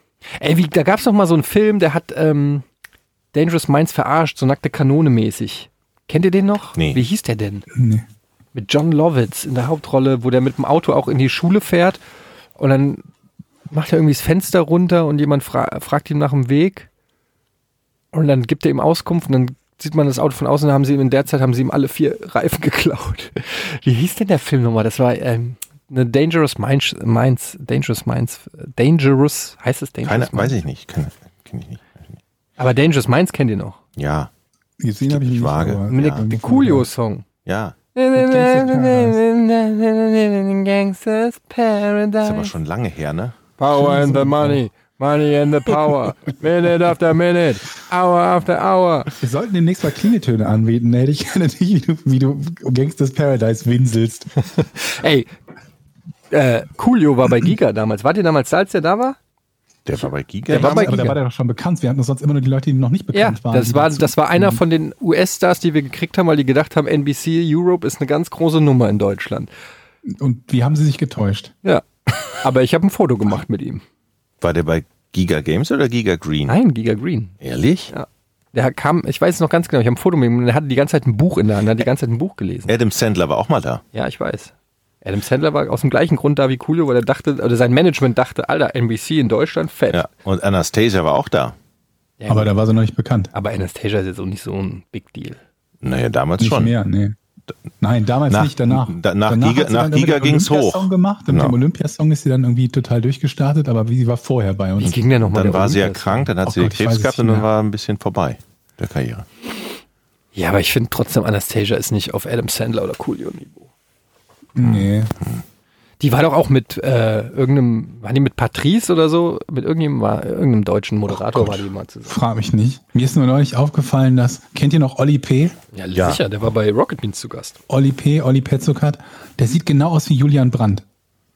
Ey, wie, da gab's noch mal so einen Film, der hat ähm, Dangerous Minds verarscht, so nackte Kanone mäßig. Kennt ihr den noch? Nee. Wie hieß der denn? Nee. Mit John Lovitz in der Hauptrolle, wo der mit dem Auto auch in die Schule fährt und dann macht er irgendwie das Fenster runter und jemand fra fragt ihm nach dem Weg und dann gibt er ihm Auskunft und dann sieht man das Auto von außen, da haben sie ihm in der Zeit haben sie ihm alle vier Reifen geklaut. Wie hieß denn der Film nochmal? Das war ähm, eine Dangerous Minds, Minds, Dangerous Minds, Dangerous, heißt es Dangerous Keine, Minds? weiß ich nicht. Keine, kenn ich nicht. Aber Dangerous Minds kennt ihr noch. Ja, Gesehen habe ich nicht. Frage. aber- Mit Ja. dem Coolio-Song. ja. Gangsters Ist aber Paradise. schon lange her, ne? Power and the money. Money and the power. Minute after minute. Hour after hour. Wir sollten demnächst mal Klingeltöne anbieten. Da hätte ich gerne dich, wie du, wie du Gangsters Paradise winselst. Ey, äh, Coolio war bei Giga damals. Wart ihr damals da, als der da war? Der war bei Giga. war bei Aber da Giga. war der doch schon bekannt. Wir hatten doch sonst immer nur die Leute, die noch nicht Ja, bekannt waren. das die war, dazu- das war einer von den US-Stars, die wir gekriegt haben, weil die gedacht haben, NBC Europe ist eine ganz große Nummer in Deutschland. Und wie haben sie sich getäuscht? Ja, aber ich habe ein Foto gemacht mit ihm. war der bei Giga Games oder Giga Green? Nein, Giga Green. Ehrlich? Der kam, ich weiß es noch ganz genau, ich habe ein Foto mit ihm und er hatte die ganze Zeit ein Buch in der Hand, er hat die ganze Zeit ein Buch gelesen. Adam Sandler war auch mal da. Ja, ich weiß. Adam Sandler war aus dem gleichen Grund da wie Coolio, weil er dachte, oder sein Management dachte, Alter, NBC in Deutschland, fett. Ja. Und Anastasia war auch da. Ja, Aber gut. da war sie noch nicht bekannt. aber Anastasia ist jetzt auch nicht so ein Big Deal. Naja, damals Nicht schon. mehr, nee. Nein, damals Nach- nicht, danach. da- nach danach Giga- hat sie nach dann damit Giga den ging's hoch. Olympiasong gemacht. Und Genau. mit dem Olympiasong ist sie dann irgendwie total durchgestartet, aber wie sie war vorher bei Wie uns. ging der nochmal? Dann der war sie ja Olympias? krank, dann hat Oh sie Gott, ich weiß Krebs es gehabt nicht und dann mehr. war ein bisschen vorbei der Karriere. Ja, aber ich finde trotzdem, Anastasia ist nicht auf Adam Sandler oder Coolio-Niveau. Nee. Die war doch auch mit äh, irgendeinem, war die mit Patrice oder so? Mit irgendjemandem war, irgendeinem deutschen Oh Moderator war die mal zusammen. Frag mich nicht. Mir ist nur neulich aufgefallen, dass, kennt ihr noch Olli P.? Ja, sicher, der war bei Rocket Beans zu Gast. Olli P., Olli Petzokat, der sieht genau aus wie Julian Brandt.